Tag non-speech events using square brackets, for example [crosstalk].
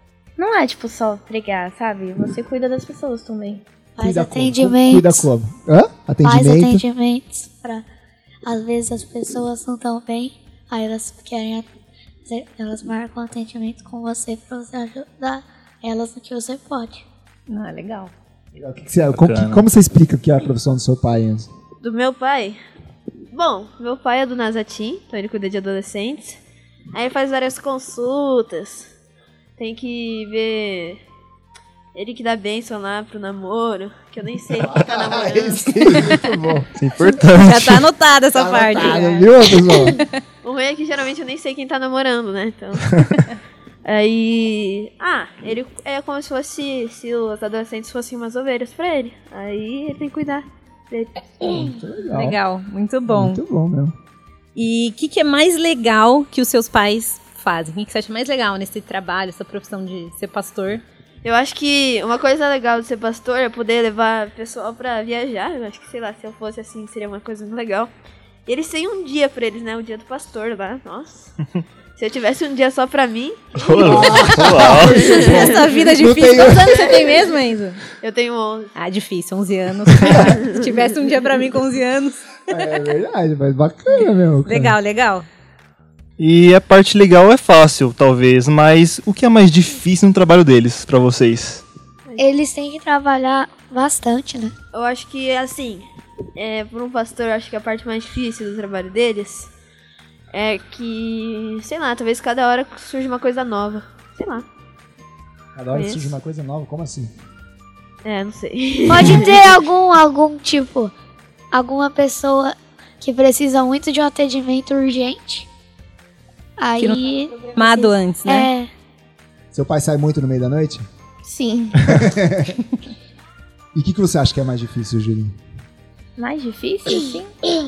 Não é tipo só pregar, sabe? Você cuida das pessoas também. Faz Cuida como? atendimento. Cuida como? Hã? Faz Atendimento. atendimentos pra. Às vezes as pessoas não estão bem, aí elas querem. a- Elas marcam atendimento com você pra você ajudar elas no que você pode. Ah, legal. O que é que você- como, que- Bacana. como você explica o que é a profissão do seu pai, Enzo? Do meu pai. Bom, meu pai é do Nazatim, então ele cuida de adolescentes. Aí ele faz várias consultas. Tem que ver. Ele que dá bênção lá pro namoro, que eu nem sei quem [laughs] tá Ah, namorando. isso é muito bom. Isso é importante. Já [laughs] tá anotada essa Tá parte. né? anotado, viu, pessoal? O ruim é que geralmente eu nem sei quem tá namorando, né? [laughs] Então. Aí. Ah, ele é como se fosse. Se os adolescentes fossem umas ovelhas pra ele. Aí ele tem que cuidar. dele. Legal. Legal, muito bom. Muito bom mesmo. E o que, que é mais legal que os seus pais fazem? O que, que você acha mais legal nesse trabalho, essa profissão de ser pastor? Eu acho que uma coisa legal de ser pastor é poder levar o pessoal pra viajar. Eu acho que, sei lá, se eu fosse assim, seria uma coisa muito legal. E eles têm um dia pra eles, né? O dia do pastor lá. Nossa. se eu tivesse um dia só pra mim, [laughs] Uau. [laughs] Essa vida Não difícil. tenho- Quantos anos você tem mesmo, Enzo? eu tenho 11. Ah, difícil, 11 anos. [laughs] Ah, Se tivesse um dia pra mim com 11 anos. É verdade, mas bacana mesmo. cara. Legal, legal. E a parte legal é fácil, talvez, mas o que é mais difícil no trabalho deles, pra vocês? Eles têm que trabalhar bastante, né? Eu acho que, assim, é, por um pastor, eu acho que a parte mais difícil do trabalho deles é que, sei lá, talvez cada hora surge uma coisa nova. Sei lá. Cada hora que Isso. surge uma coisa nova, como assim? É, não sei. Pode ter algum, algum tipo, alguma pessoa que precisa muito de um atendimento urgente. Aí, Mado antes, tá, né? é, Seu pai sai muito no meio da noite? Sim. [laughs] E o que, que você acha que é mais difícil, Julinho? Mais difícil, sim?